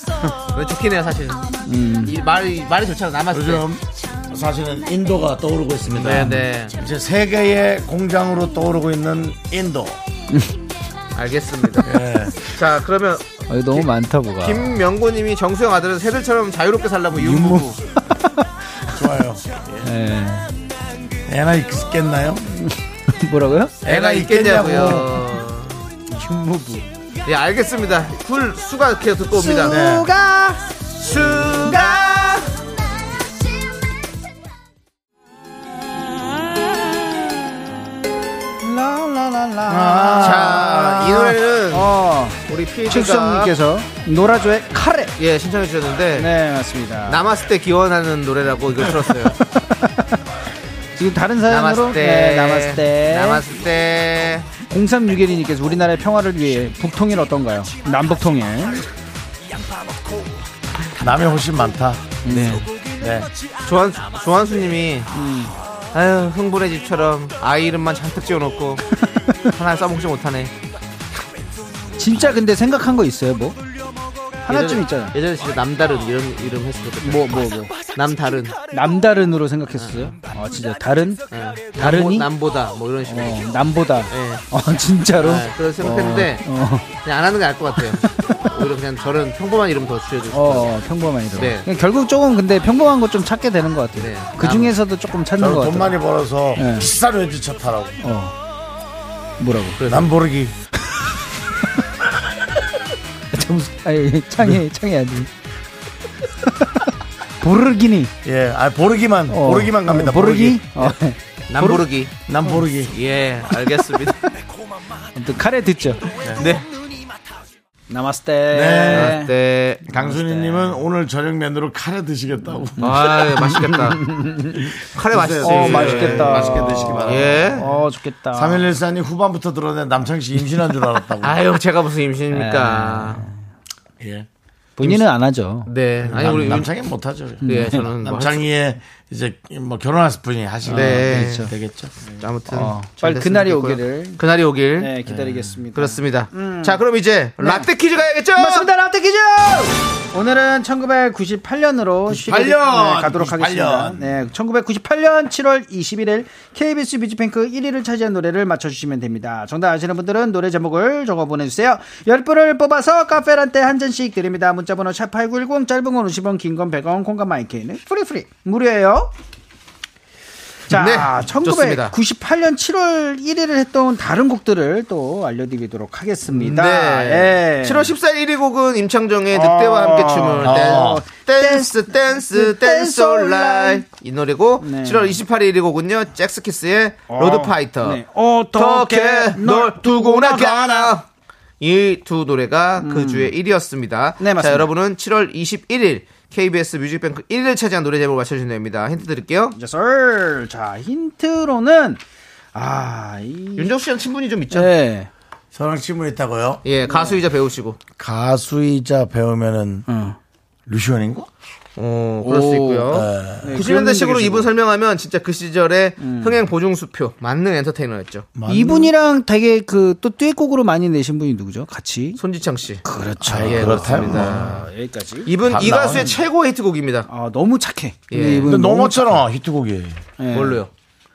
왜 좋긴 해요 사실 이 말이 말이 좋잖아 남아스떼 요즘 사실은 인도가 떠오르고 있습니다 네네 이제 세계의 공장으로 떠오르고 있는 인도 알겠습니다 예. 자 그러면 아, 이거 너무 많다 뭐가. 김명고님이 정수영 아들은 새들처럼 자유롭게 살라고 유무 좋아요 예. 애나 있겠나요? 뭐라고요? 애가 있겠냐고요 김무부 예 알겠습니다 쿨 수가 이렇게 듣고 옵니다 수가 수가 라라라라. 자, 이 노래는 어. 우리 PD가 칠수님께서 노라조의 카레. 예 신청해 주셨는데 네 맞습니다. 남았을 때 기원하는 노래라고 이걸 들었어요. 지금 다른 사연으로 남았을 때, 네, 남았을 때 남았을 때, 0361님께서 우리나라의 평화를 위해 북통일 어떤가요? 음. 남북통일. 남이 훨씬 많다 네. 네 조한 조한수님이 음. 아유 흥분의 집처럼 아이 이름만 잔뜩 지어놓고 하나 써먹지 못하네. 진짜 근데 생각한 거 있어요 뭐 하나쯤 예전에- 있잖아 예전에 진짜 남다른 이런 이름 했었거든. 뭐 뭐 뭐 남다른. 남다른으로 생각했었어요 아 진짜 다른 예. 다른이? 음. 남보, 다뭐 이런 식으로. 어, 남보다 예. 어 진짜로 예, 그런 생각했는데 어, 어. 그냥 안 하는 게 알 것 같아요. 오히려 그냥 저런 평범한 이름 더 줄여주고 싶어요. 어, 어, 평범한 이름. 네. 그냥 결국 조금 근데 평범한 거 좀 찾게 되는 것 같아요. 네. 그 중에서도 조금 찾는 저는 것 돈 같아요. 많이 벌어서 네. 비싼 외제차 타라고. 어. 뭐라고? 난 모르기. 정수, 아니, 창이, 창이 아니. 네. 보르기니. 예, 아 보르기만 어. 보르기만 갑니다. 어, 보르기? 어. 남부르기. 난 보르기. 예, 알겠습니다. 아무튼 카레 듣죠. 네. 나마스테. 네. 네. 강순희님은 오늘 저녁 메뉴로 카레 드시겠다고. 아, 맛있겠다. 카레 네. 맛있어. 드세요. 어, 맛있겠다. 예, 맛있게 드시기 바랍니다. 예. 어, 좋겠다. 3114님 후반부터 들었는데 남창 씨 임신한 줄 알았다고. 아유, 제가 무슨 네. 임신입니까? 예. 본인은 안 하죠. 네. 아니, 우리 남, 남창이 못하죠. 네, 저는 뭐 남창이의 이제 뭐 결혼할 분이 하시는 네. 게 되겠죠. 할 수- 아무튼 잘 빨리 됐으면 그날이 좋겠고요. 오기를. 그날이 오길. 네, 기다리겠습니다. 그렇습니다. 자, 그럼 이제 라떼 퀴즈 가야겠죠? 맞습니다, 라떼 퀴즈! 오늘은 1998년으로 네, 98년! 가도록 98년. 하겠습니다. 네, 1998년 7월 21일 KBS 뮤직뱅크 1위를 차지한 노래를 맞춰주시면 됩니다. 정답 아시는 분들은 노래 제목을 적어 보내주세요. 10분을 뽑아서 카페란테 한 잔씩 드립니다. 문자번호 샵8910 짧은 건 50원, 긴 건 100원, 공감 마이케이는 프리프리 무료예요. 자, 네, 1998년 7월 1일을 했던 다른 곡들을 또 알려드리도록 하겠습니다. 네. 예. 어. 7월 14일 1위 곡은 임창정의 늑대와 함께 춤을 어. 댄스 댄스 댄스 댄스 온라인 이 노래고 네. 7월 28일 1위 곡은요 잭스키스의 로드파이터 네. 어떻게 널 두고 나가나. 음. 이 두 노래가 그 주의 1위였습니다. 네, 맞습니다. 자, 여러분은 7월 21일 KBS 뮤직뱅크 1위를 차지한 노래 제목을 맞춰주시면 됩니다. 힌트 드릴게요. Yes, sir. 자, 힌트로는 아, 이 음. 윤정수 씨랑 친분이 좀 있죠? 네. 저랑 친분 있다고요? 예, 가수이자 배우시고. 가수이자 배우면은 루시원인가? 어, 그럴 수 있고요. 네, 90년대 식으로 그런 음. 이분 설명하면 진짜 그 시절에 흥행 보증수표, 만능 엔터테이너였죠. 이분이랑 되게 그 또 듀엣곡으로 많이 내신 분이 누구죠? 같이. 손지창 씨. 그렇죠. 아, 예, 그렇다면 뭐. 그렇습니다. 여기까지. 이분 이 나오네. 가수의 최고 히트곡입니다. 아, 너무 착해. 예. 근데 이분 근데 너무 많잖아 히트곡이. 예. 뭘로요?